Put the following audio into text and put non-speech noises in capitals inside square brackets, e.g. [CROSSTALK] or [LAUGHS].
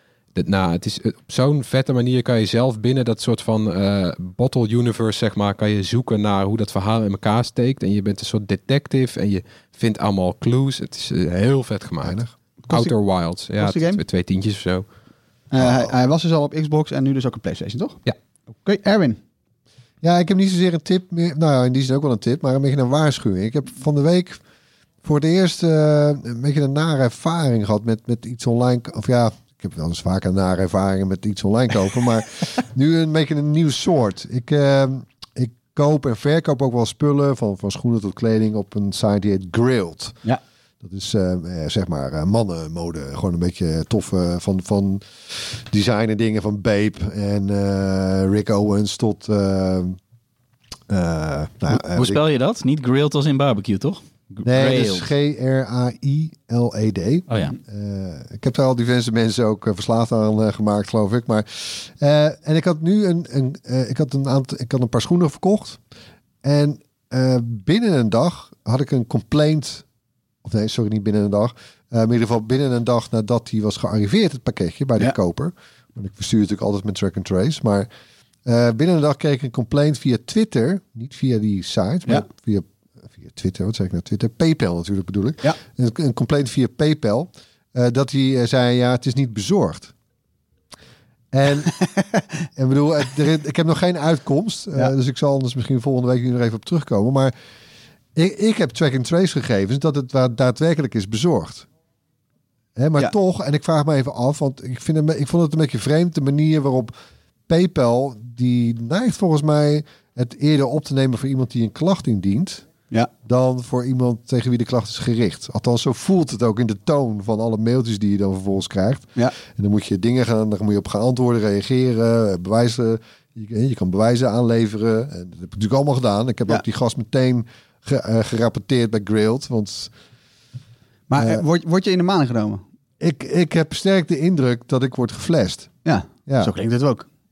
Dat, nou, het is eh, op zo'n vette manier kan je zelf binnen dat soort van eh, bottle universe, zeg maar, kan je zoeken naar hoe dat verhaal in elkaar steekt. En je bent een soort detective en je vindt allemaal clues. Het is eh, heel vet gemaakt. Outer Wilds. Ja, game? twee tientjes of zo. Hij, hij was dus al op Xbox en nu dus ook op PlayStation, toch? Ja. Oké, Erwin. Ja, ik heb niet zozeer een tip meer. Nou ja, in die zin ook wel een tip, maar een beetje een waarschuwing. Ik heb van de week voor het eerst eh, een beetje een nare ervaring gehad met, met iets online. Of ja, ik heb wel eens vaker nare ervaringen met iets online kopen, maar [LAUGHS] nu een beetje een nieuw soort. Ik, eh, ik koop en verkoop ook wel spullen, van, van schoenen tot kleding, op een site die heet Grilled. Ja. Dat is eh, eh, zeg maar eh, mannenmode. Gewoon een beetje tof van, van design en dingen van Babe en Rick Owens tot... nou, hoe, hoe spel je dat? Niet grilled als in barbecue, toch? Nee, dat is. G-R-A-I-L-E-D. Oh ja. Ik heb daar al diverse mensen ook verslaafd aan gemaakt, geloof ik. Maar, en ik had nu een, een, ik had een, aantal, ik had een paar schoenen verkocht. En binnen een dag had ik een complaint. Of nee, sorry, niet binnen een dag. Eh, in ieder geval binnen een dag nadat die was gearriveerd, het pakketje bij de Ja. koper. Want ik verstuur natuurlijk altijd met track and trace. Maar eh, binnen een dag kreeg ik een complaint via Twitter. Niet via die site, maar Ja. via via Twitter, wat zeg ik nou? Twitter, PayPal natuurlijk bedoel ik. Ja. Een, een complaint via PayPal. eh, dat hij zei, ja, het is niet bezorgd. En, [LAUGHS] en bedoel, er ik heb nog geen uitkomst. Dus ik zal anders misschien volgende week hier nog even op terugkomen. Maar ik, ik heb track and trace gegevens dat het waar daadwerkelijk is bezorgd. Hè, maar Ja. toch, en ik vraag me even af, want ik, vind hem, ik vond het een beetje vreemd de manier waarop PayPal, die neigt volgens mij het eerder op te nemen voor iemand die een klacht indient, Ja. dan voor iemand tegen wie de klacht is gericht. Althans, zo voelt het ook in de toon van alle mailtjes die je dan vervolgens krijgt. Ja. En dan moet je dingen gaan, dan moet je op gaan antwoorden, reageren, bewijzen. Je, je kan bewijzen aanleveren. En dat heb ik natuurlijk allemaal gedaan. Ik heb Ja. ook die gast meteen ge, eh, gerapporteerd bij Grailed, want Maar eh, word, word je in de maan genomen? ik, ik heb sterk de indruk dat ik word geflasht. Ja, Ja. zo klinkt het ook.